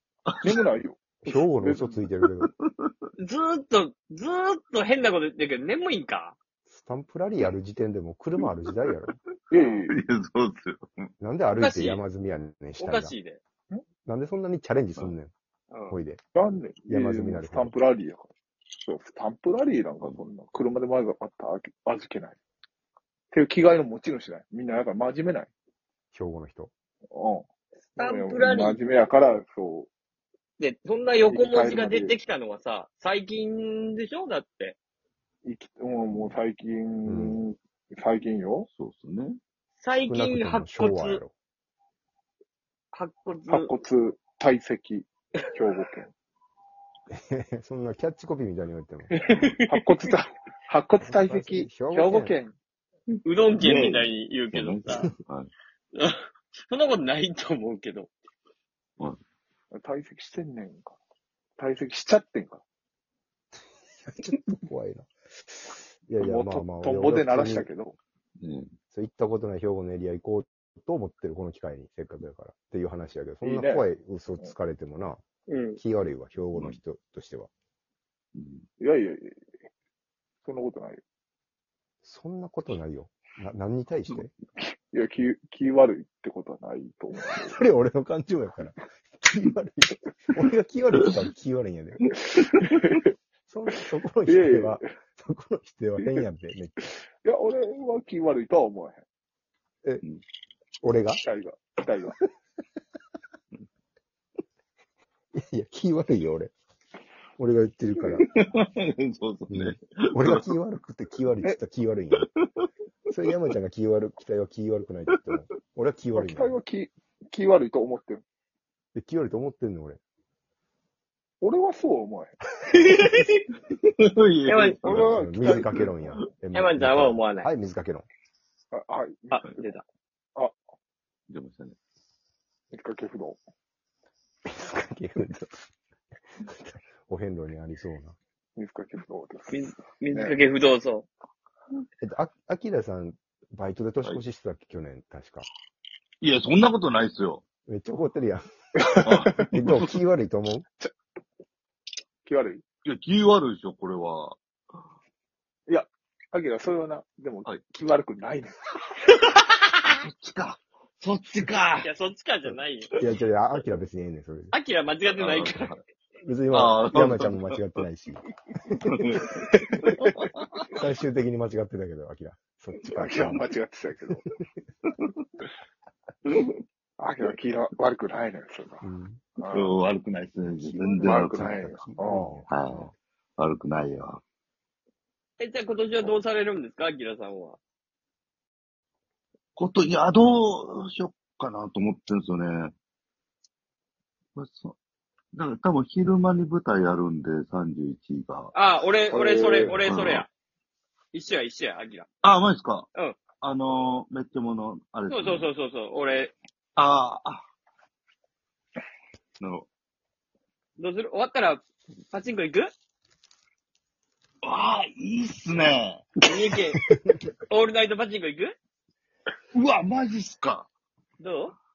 眠ないよ。兵庫の嘘ついてるけど、 ずーっと、ずーっと変なこと言ってるけど、眠いんかスタンプラリーある時点でもう車ある時代やろ。いやいやいやいや、そうですよ。なんで歩いて山積みやねん、お下かが。しいで。なんでそんなにチャレンジすんねん、うんほいで。やんねん。山積みになるスタンプラリーやから。そう、スタンプラリーなんかそんな、車で前があったらあ味気ない。っていう気概の持ち主ない。みんな、だから真面目ない。兵庫の人。うん。スタンプラリーっ真面目やから、そう。て、そんな横文字が出てきたのはさ、最近でしょだって。生き、うん、もう最近、う最近よ。そうですね。最近少な白くとも骨昭、和やろ。 白骨、白骨、堆積、兵庫そんなキャッチコピーみたいに言われても。県。白骨た、 白 骨堆積、兵兵庫県庫県。うどん県みたいに言うけどさ、はい。 そんなことないと思うけど。堆積してんねんか。堆積しちゃってんか。ちょっと怖いな。いやいや、もうまとあまあ。トンボで鳴らしたど。けど。ねそう行ったことない兵庫のエリア行こうと思ってる、この機会に、せっかくだから。っていう話やけど、そんいいねな怖い嘘つかれてもな、うん。気悪いわ、兵庫の人としては。うんいやいやいやそんなことないよ。そんなことないよ。な、何に対していや、気、気悪いってことはないと思う。それ俺の感情やから。気悪い。俺が気悪いって言ったら気悪いんやで。そんそこの人いやいはや、そこの人は変やで、めっちゃいや、俺は気悪いとは思わへん。俺が期待が、期待が。いや、気悪いよ、俺。俺が言ってるから。そうそうね。俺が気悪くて気悪いって言ったら気悪いんや。それ山ちゃんが気悪い、期待は気悪くないって言ったら、俺は気悪い期んだ待。は気、気悪いと思ってる。え気悪いと思ってんの俺。俺はそう思え。やばい俺は期水待。かけ論や。山ちゃんは思わないはい、水かけ論。あはい。あ、出た。出ましたね。水かけ不動。水かけ論。お遍路にありそうな。水かけ不動です。水水かけ不動産。 えっと、あ、あきらさん、バイトで年越ししてたっけ、去年、確か。いや、そんなことないっすよ。めっちゃ怒ってるやん。 あえ、どう気悪いと思う気悪い。いや、気悪いでしょ、これは。アキラ、それはな、でもはい、気悪くないね。そっちか。そっちかい。や、そっちかじゃないよ。いや、ちょ、ああきら別にええねん、それで。 アキラ間違ってないから。別にまああ、ー山ちゃんも間違ってない し、最終的に間違ってたけど、あきら。そっちか。アキラは間違ってたけど。 アキラ、気が悪くないね。それはうん。うん悪くないっすね。全然悪悪くくなないい。よ。はい。悪くないよ。え、じゃあ今年はどうされるんですかアキラさんは。こと、いや、どうしよっかなと思ってんすよね。まあそうだから多分昼間に舞台やるんで、31が。あ、俺、俺、それ、おー俺、それや。一緒や、一緒や、アキラ。あ、マジっすかうん。あの、めっちゃもの、あれそうそうう。そうそうそう、俺、あーあ。なるほどどうする終わったら、パチンコ 行くああ、いいっすね。三重 県、オールナイトパチンコ行くうわ、マジっすか。どう